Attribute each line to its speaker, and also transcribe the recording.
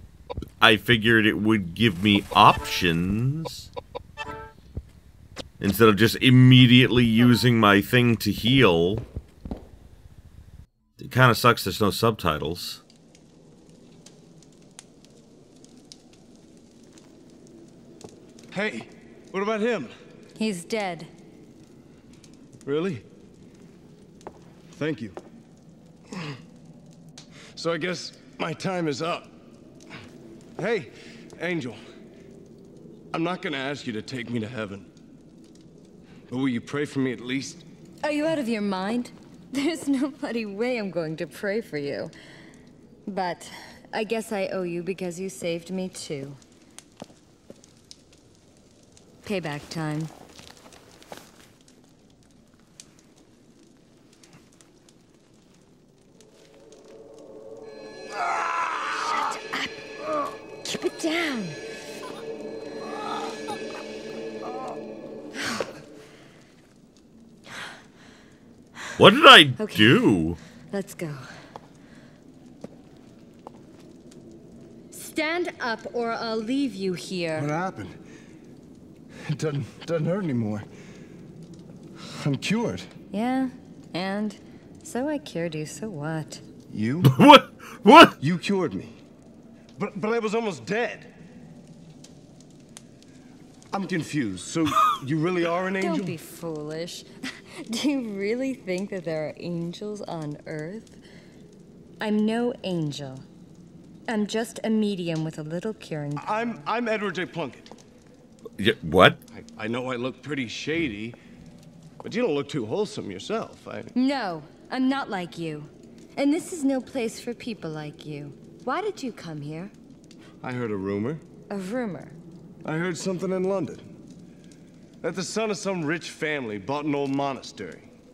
Speaker 1: I I figured it would give me options instead of just immediately using my thing to heal. It kind of sucks there's no subtitles.
Speaker 2: Hey, what about him?
Speaker 3: He's dead.
Speaker 2: Really? Thank you. So I guess my time is up. Hey, Angel. I'm not gonna ask you to take me to heaven. But will you pray for me at least?
Speaker 3: Are you out of your mind? There's no bloody way I'm going to pray for you. But I guess I owe you because you saved me too. Payback time.
Speaker 1: What did I
Speaker 3: Okay.
Speaker 1: do?
Speaker 3: Let's go. Stand up or I'll leave you here.
Speaker 2: What happened? It doesn't doesn't hurt anymore. I'm cured.
Speaker 3: Yeah, and so I cured you, so what?
Speaker 2: You?
Speaker 1: What? What?
Speaker 2: You cured me. But but I was almost dead. I'm confused. So you really are an angel?
Speaker 3: Don't be foolish. Do you really think that there are angels on Earth? I'm no angel. I'm just a medium with a little curing.
Speaker 2: I'm I'm Edward J. Plunkett.
Speaker 1: Y- What?
Speaker 2: I, I know I look pretty shady, but you don't look too wholesome yourself. I
Speaker 3: No, I'm not like you. And this is no place for people like you. Why did you come here?
Speaker 2: I heard a rumor.
Speaker 3: A rumor.
Speaker 2: I heard something in London. That the son of some rich family bought an old monastery.